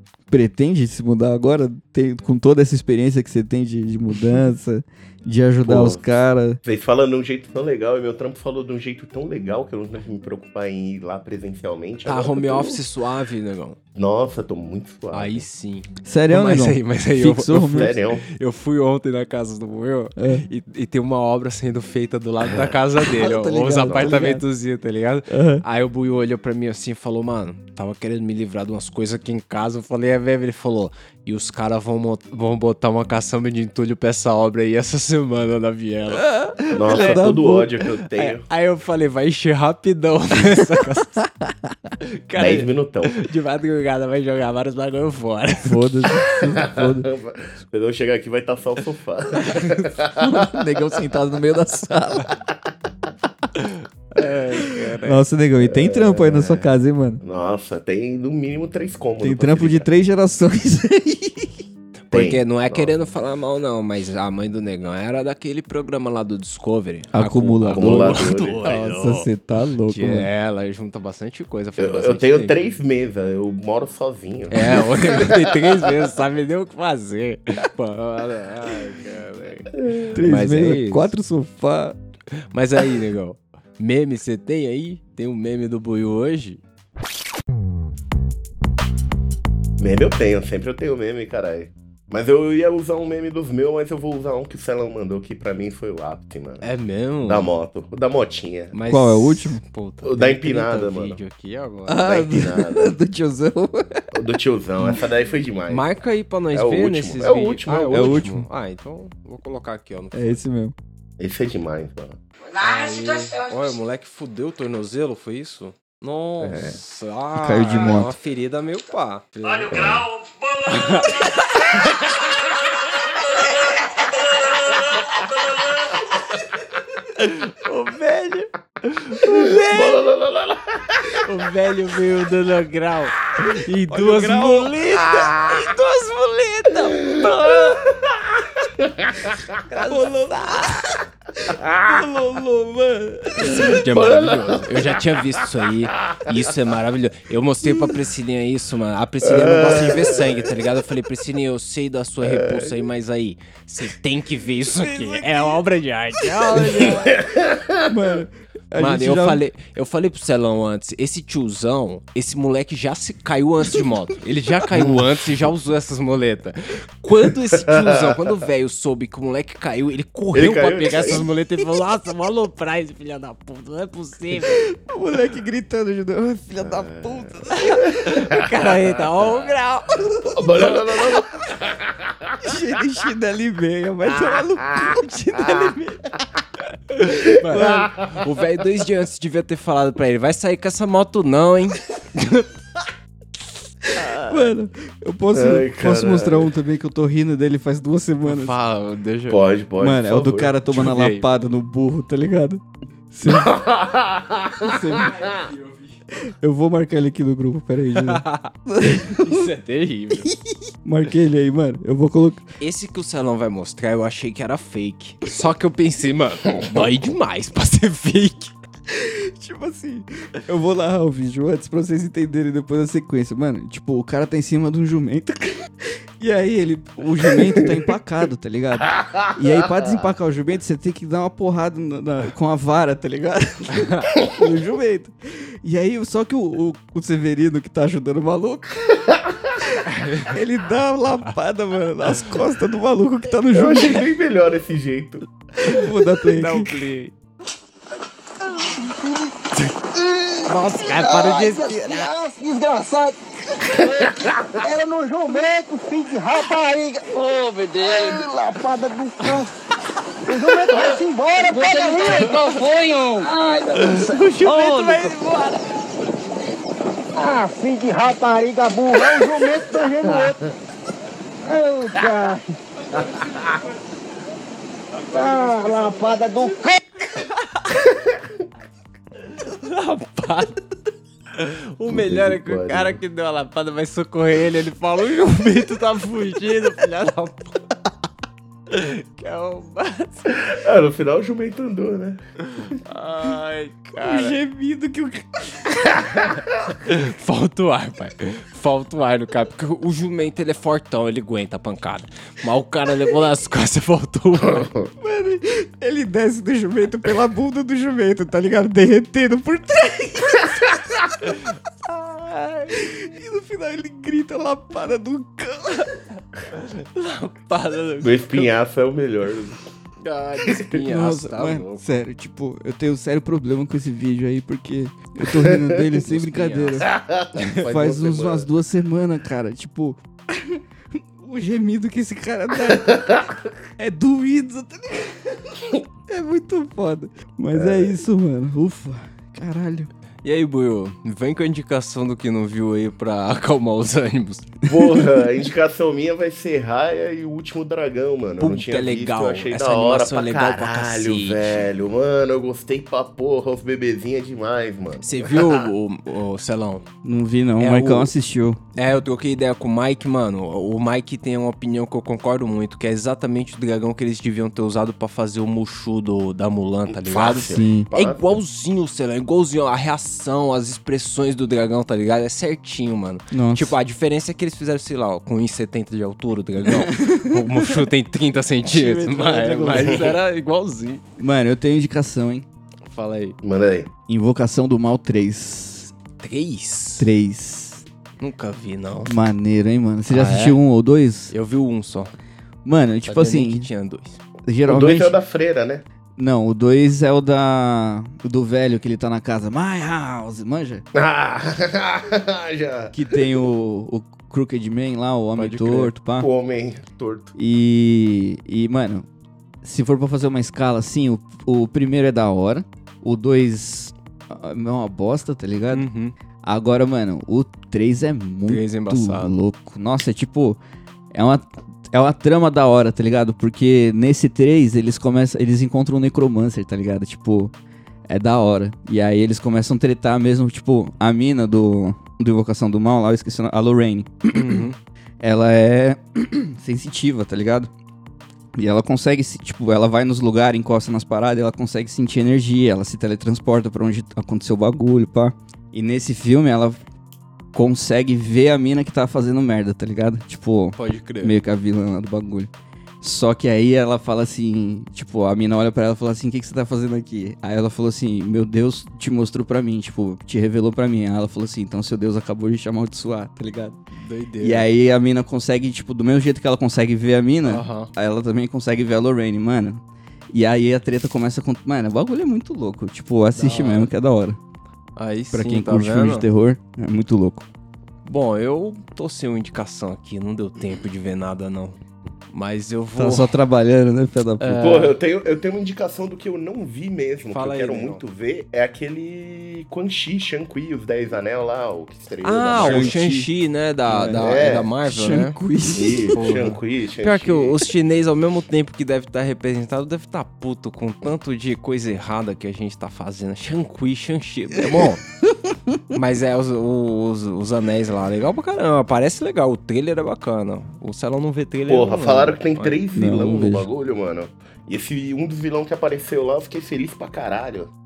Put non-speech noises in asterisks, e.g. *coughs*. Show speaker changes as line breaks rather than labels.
pretende se mudar agora? Tem- com toda essa experiência que você tem de, de mudança, de ajudar
Pô.
os caras.
Vocês falam de um jeito tão legal e meu trampo falou de um jeito tão legal que eu não tenho que me preocupar em ir lá presencialmente.
Tá,
Agora
home
tô-
office suave, negão.
Nossa, tô muito suave.
Aí sim.
Sério,
mas
negão?
aí, mas aí eu,
Fixou
eu,
office?
Sério?
Eu fui ontem na casa do meu
É.
e, e tem uma obra sendo feita do lado da casa *laughs* dele, ó,
Tô ligado,
uns
tô
apartamentozinhos, tá ligado?
Aham.
Aí o Buiu olhou pra mim assim e falou, mano, tava querendo me livrar de umas coisas aqui em casa. Eu falei, é, velho, ele falou, e os caras vão, vão botar uma caçamba de entulho pra essa obra aí essa *laughs* semana na viela.
Nossa,
Filha da
todo o ódio que eu tenho.
aí eu falei, vai encher rapidão *laughs* nessa caçamba. *laughs* Cara,
10 minutão.
de madrugada vai jogar vários bagulho fora.
Foda-se. Foda-se.
Quando eu chegar aqui vai estar só o sofá.
negão sentado no meio da sala.
É.
Nossa, negão, e tem trampo aí na sua casa, hein, mano?
Nossa, tem no mínimo três cômodos.
Tem trampo de três gerações *laughs* aí.
Porque não é
Nossa.
querendo falar mal, não, mas a mãe do negão era daquele programa lá do Discovery.
Acumulador.
Acumulador.
Nossa, você tá louco,
Que
mano.
ela junta bastante coisa.
Eu, eu
bastante
tenho
tempo.
três mesas, eu moro sozinho.
É, ontem *laughs* eu tem três vezes, sabe nem o que fazer. Ai.
Três
Mas é
mesas,
isso.
quatro sofá.
Mas aí, negão, meme você tem aí? Tem um meme do Buiu hoje?
Meme eu tenho, sempre eu tenho meme, caralho. Mas eu ia usar um meme dos meus, mas eu vou usar um que o Celão mandou, que pra mim foi o ápice, mano.
É mesmo?
Da moto, o da motinha.
Mas-
Qual é o último?
Puta,
O da empinada,
30
mano.
vídeo aqui agora.
Ah,
Da empinada. *laughs*
do tiozão.
O do tiozão, essa daí foi demais.
Marca aí pra nós
É o
ver
último,
nesses
é o
vídeos.
último,
ah,
é
é
o
o
último.
último. Ah, então vou colocar aqui, ó. no
É esse mesmo.
Esse é demais, mano.
Aí, olha, o moleque fudeu o tornozelo, foi isso? Nossa, ah,
Caiu de moto.
uma ferida meio pá.
Olha o grau. *laughs*
O velho, o velho *laughs* veio dando grau e duas muletas, e duas muletas. *laughs*
Rolou, mano.
Esse vídeo é maravilhoso. Eu já tinha visto isso aí. Isso é maravilhoso. Eu mostrei pra Priscilinha isso, mano. A Priscilinha não gosta de ver sangue, tá ligado? Eu falei, Priscilinha, eu sei da sua repulsa aí, mas aí, você tem que ver isso aqui. É obra de arte. É obra de arte. *laughs*
Mano, a
Mano, eu
já-
falei, eu falei pro Celão antes, esse tiozão, esse moleque já se caiu antes de moto. Ele já caiu *laughs* antes e já usou essas moletas. Quando esse tiozão, quando o velho soube que o moleque caiu, ele correu
Ele
pra
caiu,
pegar
ele
essas moletas e falou: Nossa, vou aloprar esse filho da puta, não é possível. *laughs*
O moleque gritando novo, filha da puta.
O *laughs* cara entra, ó o grau.
Cheio de chinelo e meia, vai tomar no cu, chinelo e meia.
Mano, o velho dois dias antes devia ter falado pra ele: Vai sair com essa moto não, hein?
Mano, eu posso,
Ai,
posso mostrar um também que eu tô rindo dele faz duas semanas.
Fala, deixa eu.
Pode, pode.
Mano, é o do cara tomando a lapada no burro, tá ligado? *laughs* Cê- cê- *laughs* Eu vou marcar ele aqui no grupo, peraí. *laughs*
Isso é terrível.
Marquei ele aí, mano. Eu vou colocar.
Esse que o Celão vai mostrar, eu achei que era fake. Só que eu pensei, mano, dói demais pra ser fake. *laughs*
Tipo assim, eu vou narrar o vídeo antes pra vocês entenderem depois a sequência. Mano, tipo, o cara tá em cima de um jumento. *laughs* E aí ele, o jumento tá empacado, tá ligado? E aí pra desempacar o jumento, você tem que dar uma porrada na- na- com a vara, tá ligado? *laughs* no jumento. E aí, só que o, o, o Severino que tá ajudando o maluco, ele dá uma lapada, mano, nas costas do maluco que tá no
Eu
jumento.
achei bem melhor esse jeito.
Vou dar play
Dá um play. Nossa, cara, para de respirar.
Nossa, desgraçado! *laughs* Era no jumento, filho de rapariga! Ô, meu Deus! Lapada do cão! O jumento vai-se embora, pega aí! Qual foi, homem? Ai! O jumento vai embora! Ah, filho de rapariga burra! É o jumento tangendo o outro! Ô, cara! *laughs* Ah, lapada do cão! *laughs*
O melhor é que o cara que deu a lapada vai socorrer ele. Ele fala: o jumento tá fugindo, filha da puta. Que é o máximo.
Ah, no final o jumento andou, né?
Ai,
O
cara.
gemido que o *laughs*
Falta o ar, pai. Falta o ar no cara. Porque o jumento ele é fortão, ele aguenta a pancada. Mas o cara levou nas costas e faltou o ar.
Mano, ele desce do jumento pela bunda do jumento, tá ligado? Derretendo por trás. *laughs* e no final ele grita lapada do cão.
Para
Do espinhaço é o melhor. *laughs*
de espinhaço,
Nossa,
tá
mano,
louco.
sério, tipo, eu tenho um sério problema com esse vídeo aí, porque eu tô rindo *laughs* dele sem brincadeira. *laughs* Faz
uma
uns,
semana.
umas duas semanas, cara, tipo... o gemido que esse cara dá é doído, tá ligado? É muito foda. Mas é isso, mano. Ufa, caralho.
E aí, Buiu, vem com a indicação do que não viu aí pra *laughs* acalmar os ânimos.
Porra, a indicação minha vai ser Raya e o Último Dragão, mano. eu não
Puta,
tinha
é
visto,
legal.
eu achei
Essa
da hora
animação
pra
é legal pra
caralho,
cacete.
velho. Mano, eu gostei pra porra, os bebezinhos é demais, mano.
Você viu, o, o Celão?
Não vi, não.
É
o Marcão
o-
assistiu.
É, eu troquei ideia com o Mike, mano. O Mike tem uma opinião que eu concordo muito, que é exatamente o dragão que eles deviam ter usado pra fazer o Mushu do, da Mulan, tá ligado?
Fácil.
Sim.
É igualzinho, Celão, é igualzinho a reação, as expressões do dragão, tá ligado? É certinho, mano.
Nossa.
Tipo, a diferença é que eles fizeram, sei lá, ó, com 1,70 de altura o dragão. *laughs* o Mushu tem 30 centímetros, mas, mas era igualzinho.
Mano, eu tenho indicação, hein?
Fala aí.
Manda aí.
Invocação do Mal 3.
3?
3.
Nunca vi, não.
Maneiro, hein, mano? Você já
Ah,
assistiu um ou dois?
Eu vi um só.
Mano, tipo
Sabia nem
assim,
que tinha dois.
O dois
geralmente...
é o da freira, né?
Não, o 2 é o da. O do velho que ele tá na casa. My house, manja?
Ah, *laughs* já.
Que tem o, o Crooked Man lá, o Homem
Pode crer.
Torto, pá.
O homem torto.
E. E, mano, se for pra fazer uma escala assim, o, o primeiro é da hora. O 2 é uma bosta, tá ligado?
Uhum.
Agora, mano, o 3 é muito
Três é
louco. Nossa, é tipo. É uma. É uma trama da hora, tá ligado? Porque nesse 3 eles começam. Eles encontram um necromancer, tá ligado? Tipo. É da hora. E aí eles começam a tretar mesmo, tipo, a mina do. Do Invocação do Mal lá, eu esqueci a Lorraine.
Uhum. *coughs*
Ela é *coughs* sensitiva, tá ligado? E ela consegue, se- tipo, ela vai nos lugares, encosta nas paradas, ela consegue sentir energia, ela se teletransporta pra onde aconteceu o bagulho, pá. E nesse filme ela consegue ver a mina que tá fazendo merda, tá ligado? Tipo,
Pode crer.
meio que a vilã lá do bagulho. Só que aí ela fala assim, tipo, a mina olha pra ela e fala assim, o que, que você tá fazendo aqui? Aí ela falou assim, meu Deus te mostrou pra mim, tipo, te revelou pra mim. Aí ela falou assim, então seu Deus acabou de te amaldiçoar, tá ligado?
Doideira.
E aí a mina consegue, tipo, do mesmo jeito que ela consegue ver a mina,
Aham.
aí ela também consegue ver a Lorraine, mano. E aí a treta começa com. Mano, o bagulho é muito louco. Tipo, assiste mesmo, que é da hora.
Aí
Pra
sim,
quem
tá
curte filme
vendo?
de terror, é muito louco.
Bom, eu tô sem uma indicação aqui, não deu tempo de ver nada, não. Mas eu vou...
Tá só trabalhando, né, filho da puta?
É.
Porra, eu tenho, eu tenho uma indicação do que eu não vi mesmo,
Fala
que
aí,
eu quero
Leon.
muito ver, é aquele Quan Chi, Shang-Chi, os Dez Anel lá, o que estreou.
Ah,
da
o
Shang-Chi.
Né, da,
É.
da, é da Marvel, né?
Isso,
Porra.
Shang-Chi, Shang-Chi.
Pior que os chineses, ao mesmo tempo que deve estar representado, deve estar puto com tanto de coisa errada que a gente tá fazendo. Shang-Chi, Shang-Chi. É bom. Mas é, os, os, os anéis lá, legal pra caramba. Parece legal. O trailer é bacana. O Celão não vê trailer.
Porra,
não,
falaram
não.
que tem três
Não,
vilão
não
no
vejo.
bagulho, mano. E esse um dos vilões que apareceu lá, eu fiquei feliz pra caralho.